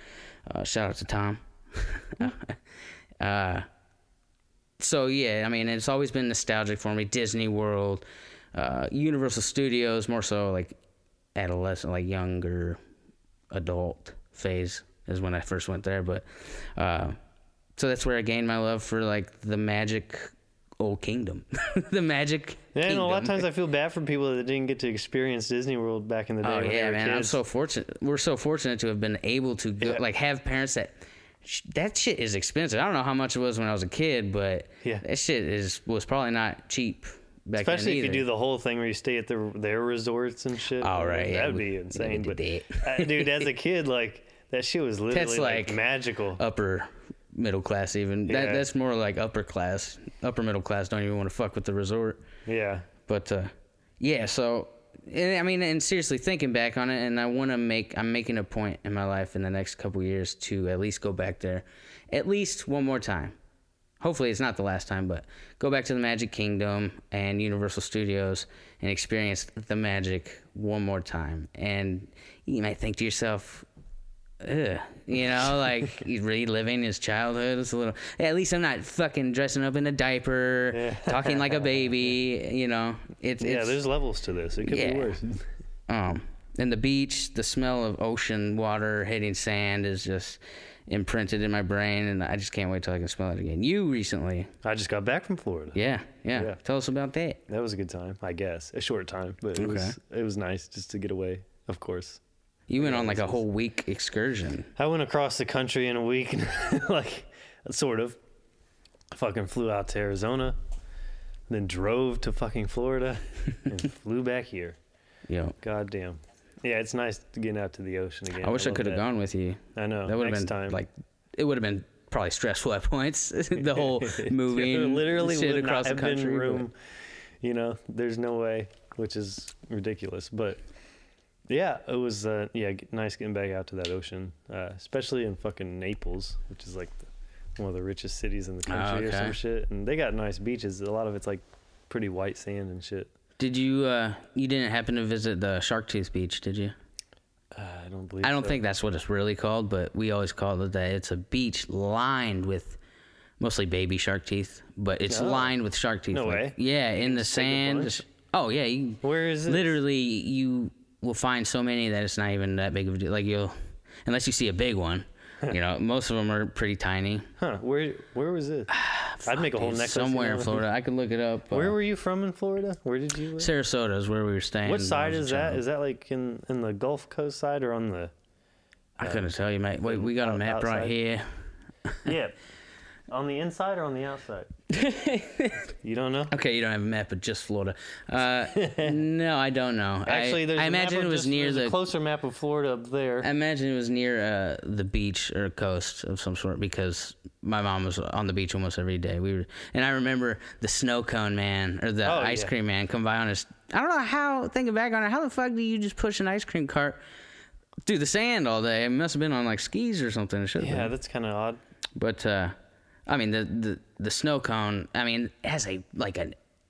Uh, shout out to Tom. uh, so yeah, I mean, it's always been nostalgic for me. Disney World, uh, Universal Studios, more so like adolescent, like younger adult phase is when I first went there. But uh, so that's where I gained my love for like the magic old kingdom, the magic. Yeah, and a lot of kingdom. times I feel bad for people that didn't get to experience Disney World back in the day. Oh when they yeah, were man! I'm kids. so fortunate. We're so fortunate to have been able to go, Yeah. like have parents that sh- that shit is expensive. I don't know how much it was when I was a kid, but Yeah. that shit is was probably not cheap back then Especially if you either. do the whole thing where you stay at the, their resorts and shit. Oh, right, yeah, That would we- be yeah, we insane. did But, uh, dude, as a kid, like, that shit was literally That's like, like- uh, magical. upper middle class even Yeah. that that's more like upper class upper middle class don't even want to fuck with the resort yeah. but uh yeah so and, i mean and seriously thinking back on it and i want to make i'm making a point in my life in the next couple years to at least go back there at least one more time hopefully it's not the last time but go back to the magic kingdom and universal studios and experience the magic one more time and you might think to yourself Ugh. You know, like he's reliving his childhood. It's a little. At least I'm not fucking dressing up in a diaper, talking like a baby. You know, it's Yeah, it's there's levels to this. It could Yeah. be worse. um, and the beach, the smell of ocean water hitting sand is just imprinted in my brain, and I just can't wait till I can smell it again. You recently, I just got back from Florida. yeah, yeah. Yeah. Tell us about that. That was a good time, I guess. A short time, but it was it was nice just to get away, of course. You went on like a whole week excursion. I went across the country in a week, like sort of. Fucking flew out to Arizona, then drove to fucking Florida, and flew back here. Yo, God damn. Yeah, it's nice to get out to the ocean again. I wish I, love could have that. gone with you. I know. That would have Oh, Next been time. like it would have been probably stressful at points. the whole moving There literally shit would across not the have country. been but- room. You know, there's no way, which is ridiculous. But yeah, it was uh, yeah g- nice getting back out to that ocean, uh, especially in fucking Naples, which is like the, one of the richest cities in the country or Oh, okay. some shit. And they got nice beaches. A lot of it's like pretty white sand and shit. Did you uh you didn't happen to visit the Shark Tooth Beach, did you? Uh, I don't believe. I don't so. think that's what it's really called, but we always call it that. It's a beach lined with mostly baby shark teeth, but it's No. lined with shark teeth. Oh. No way. Yeah, in the take a sand. bunch? just- Oh yeah, you, Where is it? literally you will find so many that it's not even that big of a deal. Like you'll unless you see a big one. You know, most of them are pretty tiny. Huh? Where Where was it? I'd make a whole Ah, Dude, necklace. you somewhere know? in Florida. I could look it up. uh, Where were you from in Florida? Where did you live? Sarasota is where we were staying. What when I side was a is that? child. Is that like in in the Gulf Coast side or on the? I couldn't tell you, mate. Wait, we got a out- map right outside? here. Yeah, on the inside or on the outside? you don't know. Okay, you don't have a map of just Florida. Uh, no, I don't know. I- Actually, there's I, a map imagine of it was just- near there's a the. closer map of Florida up there. I imagine it was near uh, the beach or coast of some sort because my mom was on the beach almost every day. We were, and I remember the snow cone man or the Oh, ice yeah. cream man come by on his. I don't know how. Thinking back on it, how the fuck do you just push an ice cream cart through the sand all day? It must have been on like skis or something. It should have been. yeah, that's kind of odd. But uh, I mean the, the the snow cone. I mean as a like a